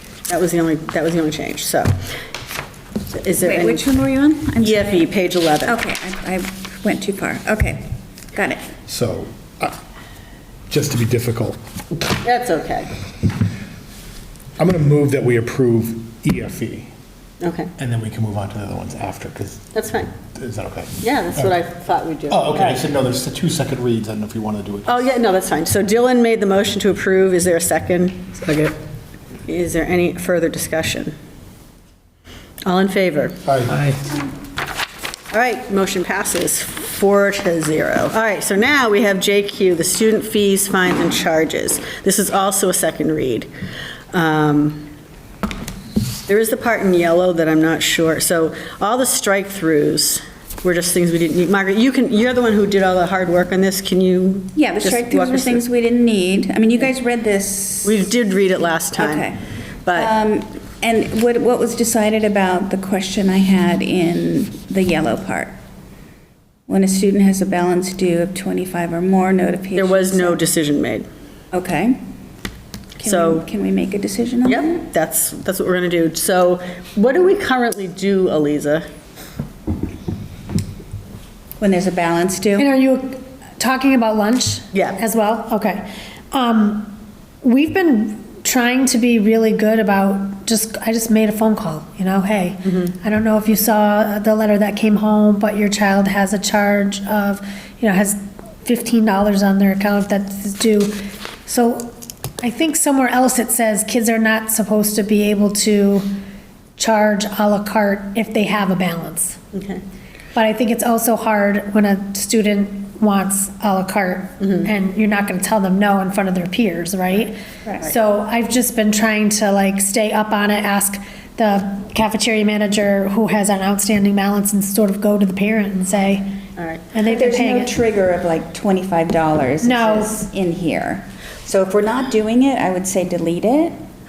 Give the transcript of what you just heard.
that was the only, that was the only change, so. Is there Wait, any? which one Oh. were you on? I'm sorry. EFE, E page 11. Okay, I I went too far. Okay, got it. So, uh, just to be difficult, That's okay. I'm going to move that we approve EFE, Okay, and then we can move on to the other ones after, because, that's fine. is that okay? Yeah, that's what I thought we'd do. Oh, okay, I said, no, there's the two second reads, I don't know if you want to do it. Oh, yeah, no, that's fine. So Dylan made the motion to approve. Is there a second? Second. Is there any further discussion? All in favor? Aye. All right, motion passes four to zero. All right, so now we have JQ, the student fees, fines, and charges. This is also a second read. Um, There is the part in yellow that I'm not sure. So all the strike-throughs were just things we didn't need. Margaret, you can, you're the one who did all the hard work on this. Can you? Yeah, the just strike walk throughs were us through? things we didn't need. I mean, you guys read this. We did read it last time. Okay. But, Um, And what, what was decided about the question I had in the yellow part? When a student has a balance due of 25 or more notifications. There was no decision made. Okay. Can So- we- Can we make a decision on that? Yep, that's, that's what we're going to do. So what do we currently do, Aliza? When there's a balance due? And are you talking about lunch? Yeah. As well? Okay. Um, we've been trying to be really good about just, I just made a phone call, you know, hey, Mm-hmm. I don't know if you saw the letter that came home, but your child has a charge of, you know, has fifteen dollars on their account that's due. So I think somewhere else it says kids are not supposed to be able to charge à la carte if they have a balance. Okay. But I think it's also hard when a student wants à la carte Mm-hmm. and you're not going to tell them no in front of their peers, right? Right. So I've just been trying to like stay up on it, ask the cafeteria manager who has an outstanding balance and sort of go to the parent and say, All right. and they've been There's paying no it. trigger of like twenty-five dollars. No. In here. So if we're not doing it, I would say delete it. Uh,